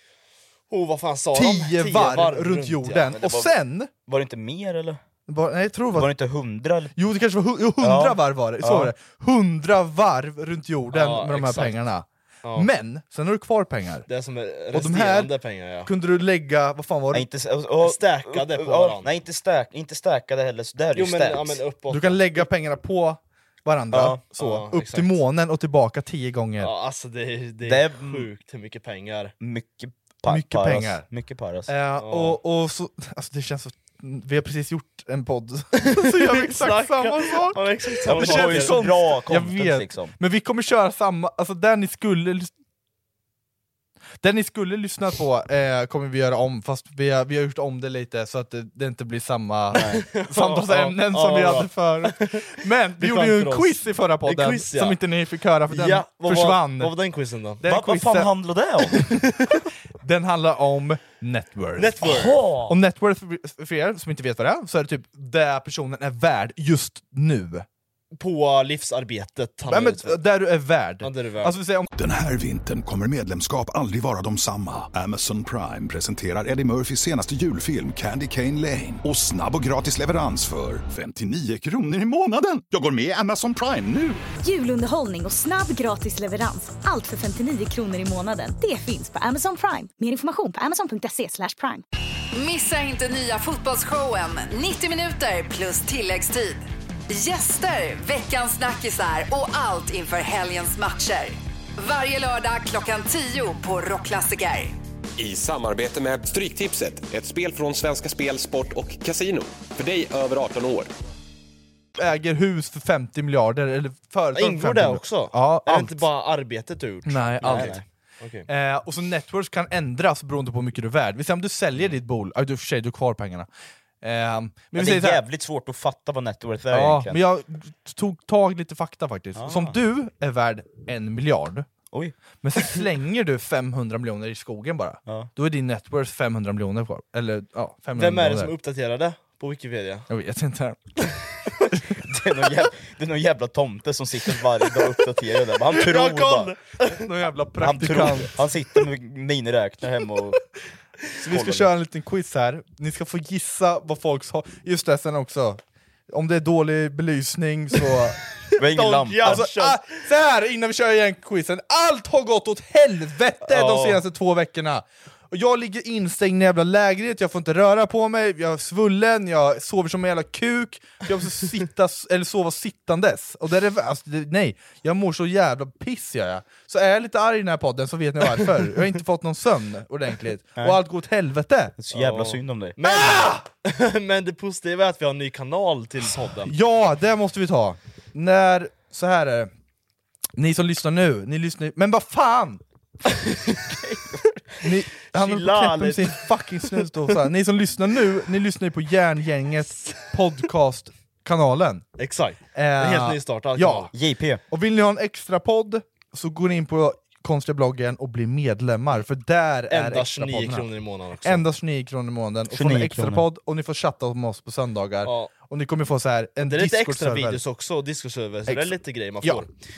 Oh, vad fan sa de? Tio, varv, runt, ja. jorden, men det och var- sen, Var det inte mer eller? bara, nej jag tror det var Var det inte hundra? eller? Jo, det kanske var hu- jo, hundra Ja. varv var det. Så Ja. var det. Hundra varv runt jorden Ja, med de här exakt. pengarna. Ja. Men, sen har du kvar pengar. Det som är Och de här- resterande pengar ja. Kunde du lägga, vad fan var det? Nej inte s- och- och- Stackade på och- och- varandra. Nej inte, stack, inte stackade heller, så där är Jo ju men, stacks. ja, men uppåt. Du kan lägga pengarna på varandra, Ja, så, ja, upp exakt. till månen och tillbaka tio gånger. Ja, alltså det, är- det, Det är är- sjukt hur mycket pengar. Mycket, pa- Mycket paras. pengar. Mycket paras. Eh, Och, och så, alltså det känns så, vi har precis gjort en podd, så gör vi exakt samma sak! Ja, exakt Ja, samma men det sak. var ju så bra Jag content vet, liksom. men vi kommer köra samma, alltså där ni skulle lys- där ni skulle lyssna på eh, kommer vi göra om, fast vi har, vi har gjort om det lite så att det, det inte blir samma samtalsämnen Ja, som ja, vi ja. hade förut. Men vi är gjorde skönt för ju en oss. quiz i förra podden quiz, ja. som inte ni fick höra för den Ja, vad försvann. Var, vad var den quizen då? den, Va, vad fan quizen, handlar det om? den handlar om networth. Network! Jaha! och networth för- för er som inte vet vad det är, så är det typ det personen är värd just nu. På livsarbetet. Nej, men, handlar det där du är värd. Ja, där du är värd. Alltså, vi säger, om Den här vintern kommer medlemskap aldrig vara de samma. Amazon Prime presenterar Eddie Murphys senaste julfilm Candy Cane Lane. Och snabb och gratis leverans för 59 kronor i månaden. Jag går med i Amazon Prime nu! Julunderhållning och snabb gratis leverans. Allt för 59 kronor i månaden. Det finns på Amazon Prime. Mer information på amazon.se slash prime. Missa inte nya fotbollsshowen 90 minuter plus tilläggstid. Gäster, veckans snackisar och allt inför helgens matcher. Varje lördag klockan 10 på Rockklassiker. I samarbete med Stryktipset, ett spel från Svenska Spel, Sport och Casino. För dig över 18 år. äger hus för 50 miljarder, eller företag för 50 Ingår det miljarder. också? Ja, är det allt. Mm, inte bara arbetet du gjort? Nej, allt. Okej. Eh, och så networks kan ändras beroende på hur mycket du är värd. Vi säger om du säljer Mm. ditt bolag, ah, du för sig, du har kvar pengarna. Eh, men vi Men det säger är så här- jävligt svårt att fatta vad networth är ja, egentligen. Ah. men jag tog tag i lite fakta faktiskt. Som du är värd en miljard, Oj. men sen slänger du 500 miljoner i skogen bara. Ja. Då är din network 500 miljoner kvar. Eller ja, 500 Vem är det miljoner. som uppdaterade på Wikipedia? Jag vet inte. Det, är någon jävla, det är någon jävla tomte som sitter varje dag och uppdaterar det. Men Han tror bara. Någon jävla Han, praktikant. tror, han sitter med miniräknare hemma och... Så vi ska köra en liten quiz här, ni ska få gissa vad folk har... Just det, sen också, om det är dålig belysning så... Vi har ingen lampa. alltså, ah, så här innan vi kör igen quizen, allt har gått åt helvete Ja. de senaste två veckorna! Och jag ligger instängd i en jävla lägret, jag får inte röra på mig, jag är svullen, jag sover som en jävla kuk, jag måste sitta, eller sova sittandes. Och det är det, alltså, det, nej, jag mår så jävla piss gör jag. Så är jag lite arg i den här podden så vet ni varför. Jag har inte fått någon sömn ordentligt, och allt går åt helvete. Så jävla synd om dig. Men, men det positiva är att vi har en ny kanal till podden. Ja, det måste vi ta! När, så här är det. Ni som lyssnar nu, ni lyssnar men vad fan! ni, han håller på Chilla och knäpper med lite. sin fucking snus då, så här. Ni som lyssnar nu, ni lyssnar ju på Järngängets podcastkanalen. Exakt. Eh, är helt nystartad Ja, kanal. JP. och vill ni ha en extra podd så går ni in på konstiga bloggen och bli medlemmar, för där är Endast 29 extrapoddarna. kronor i månaden också. Endast 29 kronor i månaden, och får ni 29 extra kronor. podd och ni får chatta med oss på söndagar. Ja. Och ni kommer få så här en Det är lite extra Discord-server. videos också, och discoserver, så det är Ex- lite grejer man Ja. får.